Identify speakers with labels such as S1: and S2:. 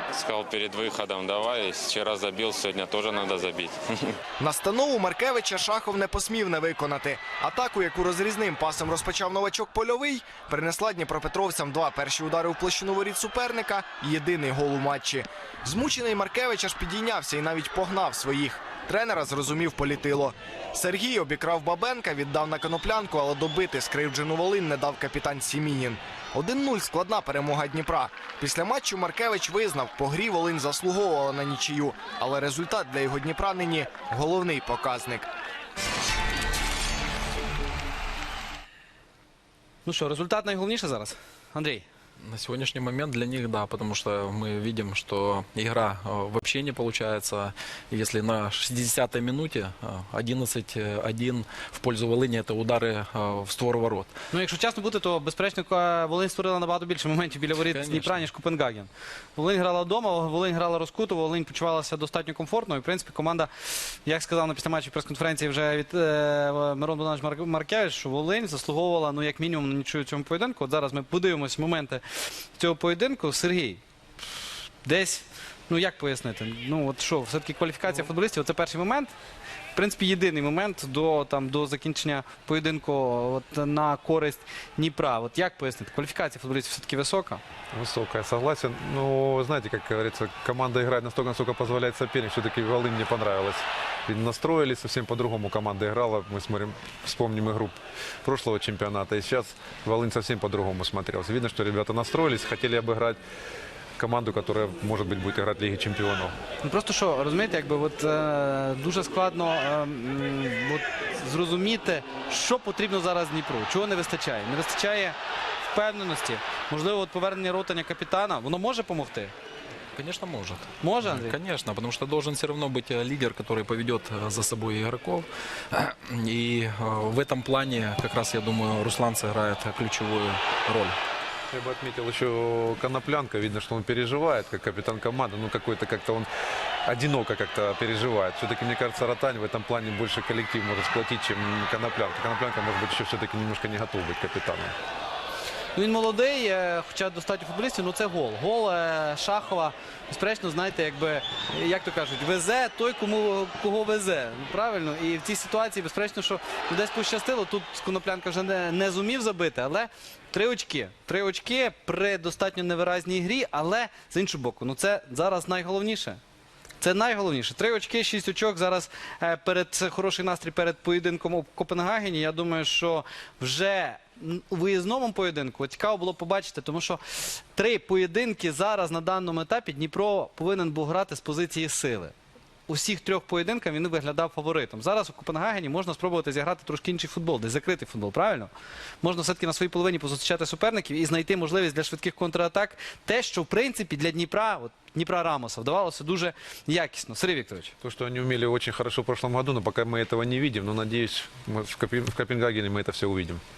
S1: Сказал перед выходом, давай, вчора забив, сьогодні теж треба забити.
S2: Настанову Маркевича Шахов не посмів не виконати. Атаку, яку розрізним пасом розпочав новачок польовий, принесла дніпропетровцям два перші удари в площину воріт суперника і єдиний гол у матчі. Змучений Маркевич аж підійнявся і навіть погнав своїх. Тренера зрозумів політило. Сергій обікрав Бабенка, віддав на коноплянку, але добити скривджену Волин не дав капітан Сімінін. 1-0 складна перемога Дніпра. Після матчу Маркевич визнав, по грі Волинь заслуговувала на нічию, але результат для його Дніпра нині головний показник.
S3: Ну що, результат найголовніше зараз? Андрій.
S4: На сегодняшний момент для них да, потому что мы видим, что игра э, вообще не получается. Если на 60-й минуте э, 11-1 в пользу Волині, это удары э, в створ ворот.
S3: Ну, якщо чесно бути, то безперечно Волинь створила набагато більше моментів біля воріт Дніпра, ніж Копенгаген. Волинь грала вдома, Волинь грала розкуту, Волинь почувалася достатньо комфортно. І в принципі, команда, як сказав на післяматчі прес-конференції вже від е, Мирон Бонавич Маркевич, що Волинь заслуговувала ну, як мінімум на нічую цьому поєдинку. От зараз ми подивимось моменти цього поєдинку. Сергій, десь, ну як пояснити? Ну, от що, все-таки кваліфікація футболістів, це перший момент в принципі, єдиний момент до там до закінчення поєдинку от, на користь Дніпра. От як пояснити, кваліфікація футболістів все-таки висока?
S5: Высокая, я согласен. Ну, Но знаете, как говорится, команда играет настолько, насколько позволяет соперник. Все-таки голы мне понравилось. И настроились, совсем по-другому команда играла. Мы смотрим, вспомним игру прошлого чемпионата. И сейчас Волынь совсем по-другому смотрелся. Видно, что ребята настроились, хотели обыграть команду, которая может быть будет играть в Лиге чемпионов.
S3: Ну просто що розумієте, якби от е, дуже складно е, м, зрозуміти, що потрібно зараз Дніпру, чого не вистачає. Не вистачає впевненості. Можливо, от повернення ротання капітана воно може допомогти.
S4: Конечно, может.
S3: Може, Андрей?
S4: Конечно, потому что должен все равно быть э, лидер, который поведет э, за собой игроков. И э, в этом плане как раз, я думаю, Руслан сыграет э, ключевую роль
S5: я бы отметил еще Коноплянка. Видно, что он переживает, как капитан команды. Ну, какой-то как-то он одиноко как-то переживает. Все-таки, мне кажется, Ротань в этом плане больше коллектив может сплотить, чем Коноплянка. Коноплянка, может быть, еще все-таки немножко не готов быть капитаном.
S3: Він молодий, е, хоча достатньо футболістів, ну це гол. Гол е, Шахова, безперечно, знаєте, якби, як то кажуть, везе той, кому кого везе. Правильно? І в цій ситуації, безперечно, що ну, десь пощастило. Тут Коноплянка вже не, не зумів забити, але три очки. Три очки при достатньо невиразній грі, але з іншого боку, ну це зараз найголовніше. Це найголовніше. Три очки, шість очок. Зараз е, перед хороший настрій перед поєдинком у Копенгагені. Я думаю, що вже у виїзному поєдинку цікаво було побачити, тому що три поєдинки зараз на даному етапі Дніпро повинен був грати з позиції сили. У всіх трьох поєдинках він виглядав фаворитом. Зараз у Копенгагені можна спробувати зіграти трошки інший футбол, десь закритий футбол, правильно? Можна все-таки на своїй половині позустрічати суперників і знайти можливість для швидких контратак. Те, що в принципі для Дніпра, от Не про Рамоса. Вдавалося дуже якісно. Сергій Вікторович.
S5: То, что они умели очень хорошо в прошлом году, но пока мы этого не видим, но надеюсь, в, Копен- в Копенгагене мы это все увидим.